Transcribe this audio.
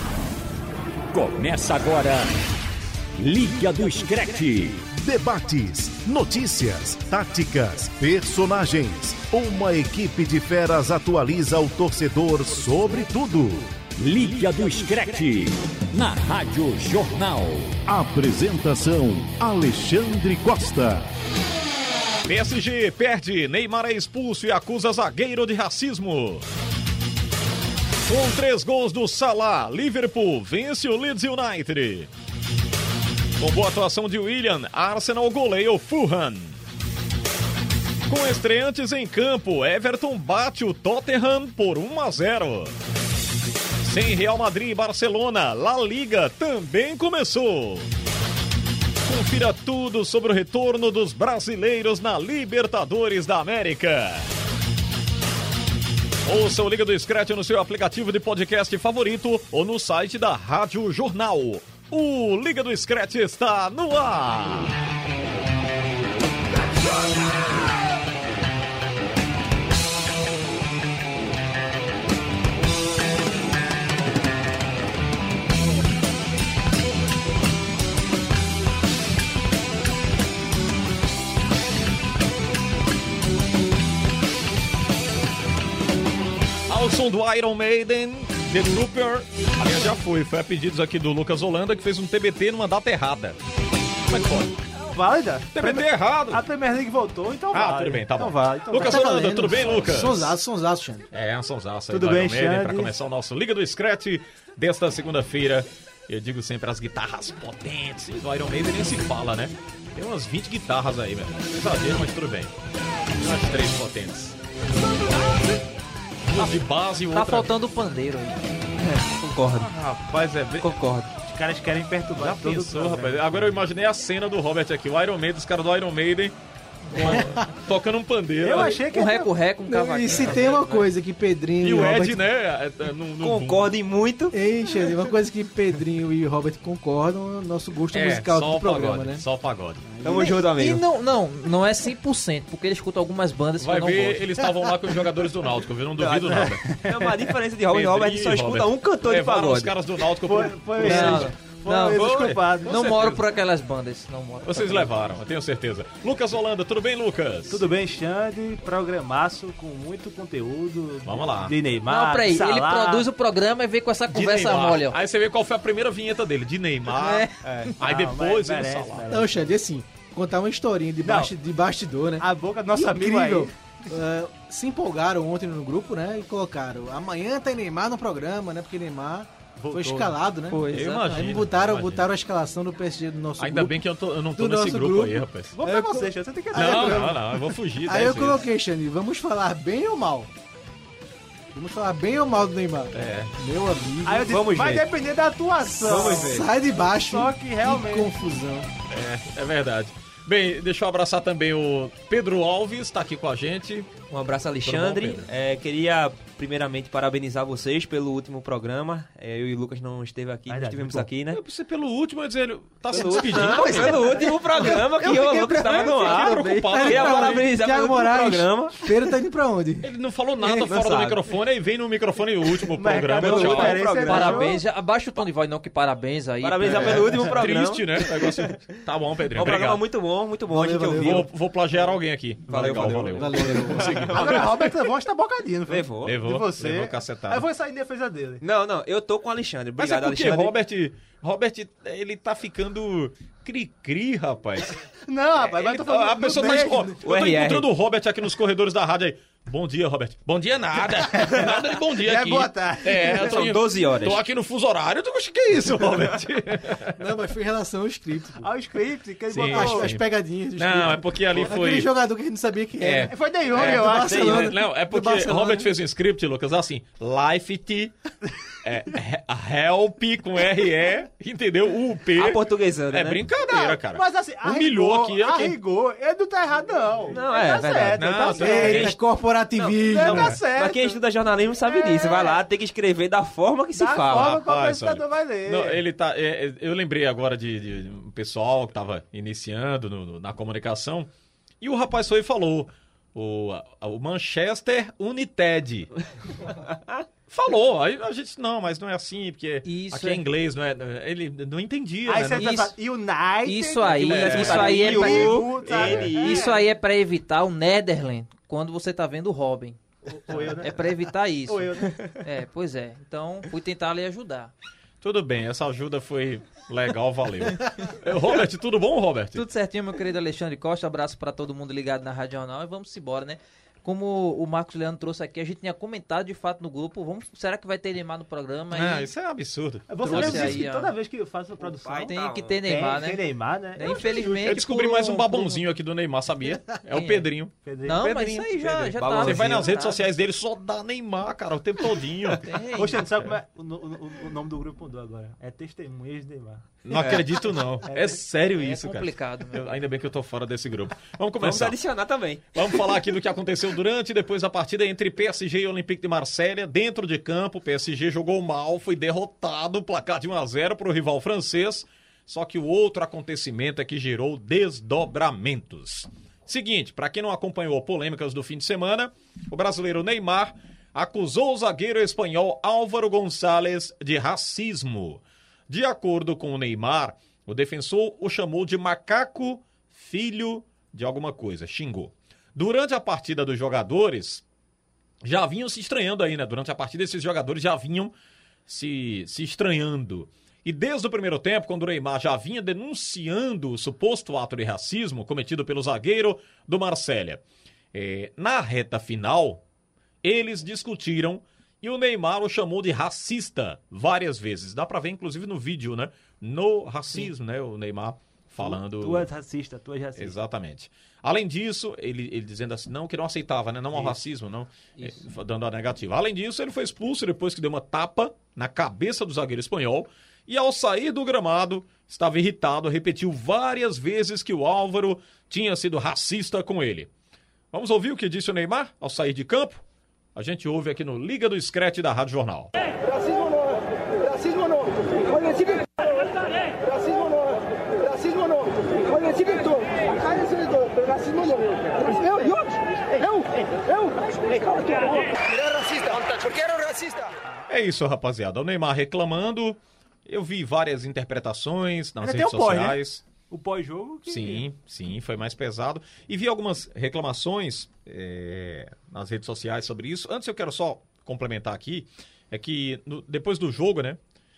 Começa agora, Liga do Scratch. Debates, notícias, táticas, personagens. Uma equipe de feras atualiza o torcedor sobre tudo. Liga do Scratch, na Rádio Jornal. Apresentação: Alexandre Costa. PSG perde, Neymar é expulso e acusa zagueiro de racismo. Com três gols do Salah, Liverpool vence o Leeds United. Com boa atuação de William, Arsenal goleia o Fulham. Com estreantes em campo, Everton bate o Tottenham por 1 a 0. Sem Real Madrid e Barcelona, La Liga também começou. Confira tudo sobre o retorno dos brasileiros na Libertadores da América. Ouça o Liga do Scratch no seu aplicativo de podcast favorito ou no site da Rádio Jornal. O Liga do Scratch está no ar. Ao som do Iron Maiden, The Trooper. Aliás, já foi. Foi a pedidos aqui do Lucas Holanda que fez um TBT numa data errada. Como é que pode? Válida. TBT errado. A Premier League voltou, então vai. Ah, tudo bem, tá bom. Então vai. Então Lucas vai. Tá Holanda, tudo bem, Lucas? Sonsaço, sonsaço, Xande. É, um sonsaço aí Tudo do bem, Iron Maiden pra Xande? começar o nosso Liga do Scratch desta segunda-feira. Eu digo sempre as guitarras potentes e do Iron Maiden nem se fala, né? Tem umas 20 guitarras aí, velho. Exagero, mas tudo bem. Umas três potentes. Duas de base e outra... Tá faltando o pandeiro aí. Rapaz, é... bem- Concordo. Os caras querem perturbar Já todo pensou, mundo, rapaz? né? Agora eu imaginei a cena do Robert aqui, o Iron Maiden, os caras do Iron Maiden com- tocando um pandeiro. Eu achei que... é Um reco-reco, um cavaquinho. E se tem uma coisa que Pedrinho E o Robert- Ed, né? é, é, no- no- Concordem muito. Ei, é Xande, uma coisa que Pedrinho e Robert concordam, nosso gosto É, musical só do o programa, pagode, né? só o pagode. Tamo junto, amigo. E não, não, não é 100%, porque ele escuta algumas bandas que Vai eu não ver, gosto. eles estavam lá com os jogadores do Náutico, viu? Não duvido nada. Não, mas a É diferença de Robin Robert só escuta um cantor de Levaram os pagode. caras do Náutico pro... Foi, foi Não, eles. não, Foram eles os foi. culpados. Não moro por aquelas bandas, não moro. por Vocês aquelas levaram, eu tenho certeza. Lucas Holanda, tudo bem, Lucas? Tudo bem, Xande? Programaço com muito conteúdo. Vamos lá. De Neymar, bandas. Não, peraí, de ele Salah. produz o programa e vem com essa De conversa Neymar. mole, ó. Aí você vê qual foi a primeira vinheta dele, de Neymar. É. Aí Não, depois mas ele merece, fala. merece. Não, Xande, assim, contar uma historinha de, basti- de bastidor, né? A boca do nosso amigo Incrível. aí. Ah, se empolgaram ontem no grupo, né? E colocaram, amanhã tem Neymar no programa, né? Porque Neymar foi escalado, né? Pois, Eu exato. imagino. Aí botaram, imagino. botaram a escalação do PSG do nosso Ainda grupo. bem que eu, tô- eu não tô Do nesse nosso grupo, grupo. aí, rapaz. Vou pra É, Aí eu- você, Xande. Você tem que Não, não, não, eu vou fugir. Aí dez eu vezes. coloquei, Xande, vamos falar bem ou mal? Vamos falar bem ou mal do Neymar? É. Meu amigo. Aí eu disse, Vamos vai ver. depender da atuação. Sai de baixo. Só que realmente- confusão. É, é verdade. Bem, deixa eu abraçar também o Pedro Alves, tá aqui com a gente. Um abraço, Tudo Alexandre. bom, Pedro? É, queria primeiramente parabenizar vocês pelo último programa. É, eu e o Lucas não esteve aqui, não Verdade, estivemos muito aqui, né? É. Eu pensei pelo último, eu ia dizer, ele tá se Pelo último- despedindo. Não, mas pelo último programa que eu, e o Lucas estava no ar. fiquei preocupado. Queria Thiago parabenizar pelo último programa. Feira tá indo pra onde? Ele não falou nada Ele não fora do sabe. microfone, aí vem no microfone o último Mercado programa. de tchau. referência, Parabéns. ele Parabéns, já- abaixa o tom de voz não, que parabéns aí. É Parabenizar pelo último programa. Triste, né? O Negócio... Tá bom, É Pedrinho. um programa Obrigado. muito bom, muito bom. A gente Valeu, ouviu. Vou, vou plagiar alguém aqui. Valeu, Legal, valeu, Valeu, Conseguiu. Agora, Robert levou uma bocadinha, não foi? Levou. Levou, de você. levou é Tá. Aí eu cacetada. vou sair em defesa dele. Não, não, eu tô com o Alexandre. Mas é Obrigado, porque Alexandre. Robert, Robert, ele tá ficando cri-cri, rapaz. Não, rapaz, mas eu tô Ele- falando. a pessoa tá não esco- deixe- Eu tô RR. encontrando o Robert aqui nos corredores da rádio aí. Bom dia, Robert. Bom dia nada. Nada de bom dia É aqui. boa tarde. É, eu tô, São 12 horas. tô aqui no fuso horário. Tu acha que é isso, Robert? Não, mas foi em relação ao script. pô. Ao script, que ele Sim. botou. As, Sim. as pegadinhas do Não, é script. porque ali Aquele foi... jogador que a gente não sabia quem É. era. Foi De Jong, É, eu do acho. Barcelona. É, Não, é Do porque Barcelona. Robert fez um script, Lucas, assim, Life T, é, he- Help com RE, entendeu? UP. A portuguesando, É né? brincadeira, cara. Mas assim, a Humilhou rigor, aqui, a aqui. rigor, ele não tá errado, não. Não, Ele é, tá verdade. certo, ele Não, é tá você- certo. Eita, corporativismo. Não, Não, tá certo. Mas quem estuda jornalismo sabe É. disso. Vai lá, tem que escrever da forma que se Da fala. forma como o Rapaz, apresentador vai ler. Não, ele tá. é, é, eu lembrei agora de, de um pessoal que tava iniciando no- no- na comunicação. E o rapaz foi e falou: o, a- o Manchester United. Falou, aí a gente, não, mas não é assim, porque Isso aqui é, é- inglês, não é. Ele não entendia, Aí né? você Não- tá Isso- falando, United. Isso aí, tá É. isso aí é pra, U, sabe? isso aí é pra evitar o Netherland quando você tá vendo o Robin. Ou eu, né? É pra evitar isso. Ou eu, né? É, pois é. Então, fui tentar lhe ajudar. Tudo bem, essa ajuda foi legal, valeu. Eh, Robert, tudo bom, Robert? Tudo certinho, meu querido Alexandre Costa. Abraço pra todo mundo ligado na Rádio Jornal e vamos embora, né? Como o Marcos Leandro trouxe aqui, a gente tinha comentado de fato no grupo. Vamos, será que vai ter Neymar no programa? E Não, isso é um absurdo. Você Trouxe mesmo disse aí, que ó. toda vez que eu faço a produção... pai tem tá, que mano. ter Neymar, tem né? Neymar, né? Eu acho Infelizmente. Eu descobri por um- mais um por babãozinho aqui do Neymar, sabia? É o Quem é? Pedrinho. que Pedrinho- Não, mas isso Pedrinho, aí já, Pedrinho, já tá. babãozinho. Você vai nas redes tá. sociais dele, só dá Neymar, cara, o tempo todinho. Tem. Ô, Xande, sabe como é? O, no- o- o nome do grupo mudou agora. É Testemunhas de Neymar. Não acredito, não. É sério É isso, cara. complicado, meu. Eu- ainda bem que eu tô fora desse grupo. Vamos Vamos começar. Vamos, adicionar também. falar aqui do que aconteceu durante e depois da partida entre PSG e Olympique de Marselha. Dentro de campo, o PSG jogou mal, foi derrotado, placar de 1 a 0 para o rival francês. Só que o outro acontecimento é que gerou desdobramentos. Seguinte, para quem não acompanhou polêmicas do fim de semana, o brasileiro Neymar acusou o zagueiro espanhol Álvaro Gonçalves de racismo. De acordo com o Neymar, o defensor o chamou de macaco filho de alguma coisa, xingou. Durante a partida dos jogadores, já vinham se estranhando aí, né? Durante a partida, esses jogadores já vinham se, se estranhando. E desde o primeiro tempo, quando o Neymar já vinha denunciando o suposto ato de racismo cometido pelo zagueiro do Marselha. Eh, na reta final, eles discutiram e o Neymar o chamou de racista várias vezes. Dá pra ver, inclusive, no vídeo, né? No racismo, né? O Neymar falando. Tu és racista, tu és racista. Exatamente. Além disso, ele, ele dizendo assim, não, que não aceitava, né? Não ao racismo, não. Eh, Dando a negativa. Além disso, ele foi expulso depois que deu uma tapa na cabeça do zagueiro espanhol. E ao sair do gramado, estava irritado, repetiu várias vezes que o Álvaro tinha sido racista com ele. Vamos ouvir o que disse o Neymar ao sair de campo? A gente ouve aqui no Liga do Scratch da Rádio Jornal. Racismo no, racismo no. Pueden decir que racismo no, racismo no. Pueden decir que todo. Acá es el todo, pero racismo no. Eu, eu, eu, eu. Era racista. ¿Por qué era racista? É isso, rapaziada. O Neymar reclamando. Eu vi várias interpretações nas Ainda tem redes o pós, né? sociais. O pós-jogo que... Sim, sim, foi mais pesado. E vi algumas reclamações eh, nas redes sociais sobre isso. Antes eu quero só complementar aqui, é que no- depois do jogo, né,